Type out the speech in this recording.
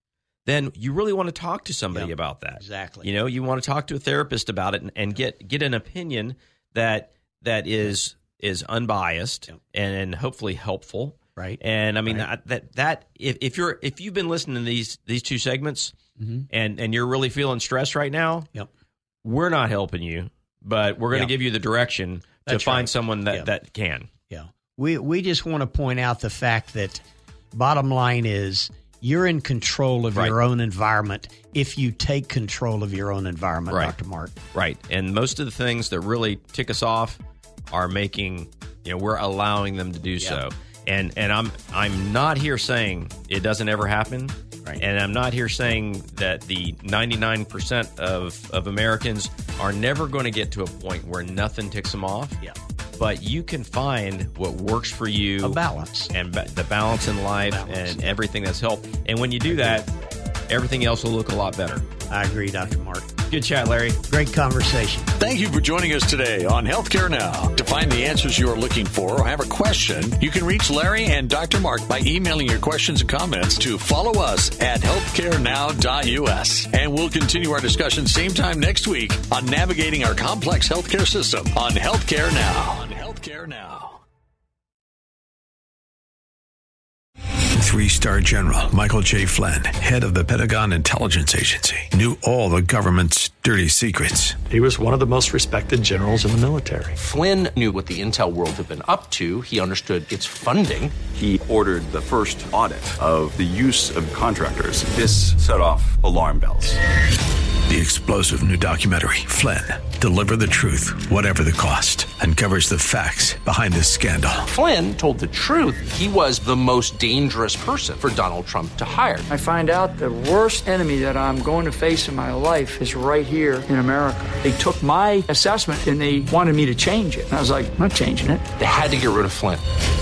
then you really want to talk to somebody Yeah, about that. exactly. You know, you want to talk to a therapist about it and, and get get an opinion that that is is unbiased Yeah. and hopefully helpful. Right. And I mean Right. that that, that if, if you're if you've been listening to these these two segments Mm-hmm. and and you're really feeling stressed right now, Yep. we're not helping you, but we're going to Yeah. give you the direction That's to find right. someone that Yeah. that can. Yeah. We we just want to point out the fact that bottom line is you're in control of Right. your own environment if you take control of your own environment, Right. Dr. Mark. Right. And most of the things that really tick us off are making, you know, we're allowing them to do so. And and I'm I'm not here saying it doesn't ever happen. Right. And I'm not here saying that the 99% of of Americans are never going to get to a point where nothing ticks them off. Yeah. But you can find what works for you A balance. and ba- the balance in life Balance. and everything that's helped. And when you do that, everything else will look a lot better. I agree, Dr. Mark. Good chat, Larry. Great conversation. Thank you for joining us today on Healthcare Now. To find the answers you are looking for or have a question, you can reach Larry and Dr. Mark by emailing your questions and comments to follow us at healthcarenow.us. And we'll continue our discussion same time next week on navigating our complex healthcare system on Healthcare Now. On Healthcare Now. Three star general Michael J. Flynn, head of the Pentagon Intelligence Agency, knew all the government's dirty secrets. He was one of the most respected generals in the military. Flynn knew what the intel world had been up to, he understood its funding. He ordered the first audit of the use of contractors. This set off alarm bells. The explosive new documentary, Flynn, deliver the truth, whatever the cost, and covers the facts behind this scandal. Flynn told the truth. He was the most dangerous person for Donald Trump to hire. I find out the worst enemy that I'm going to face in my life is right here in America. They took my assessment and they wanted me to change it. And I was like, I'm not changing it. They had to get rid of Flynn.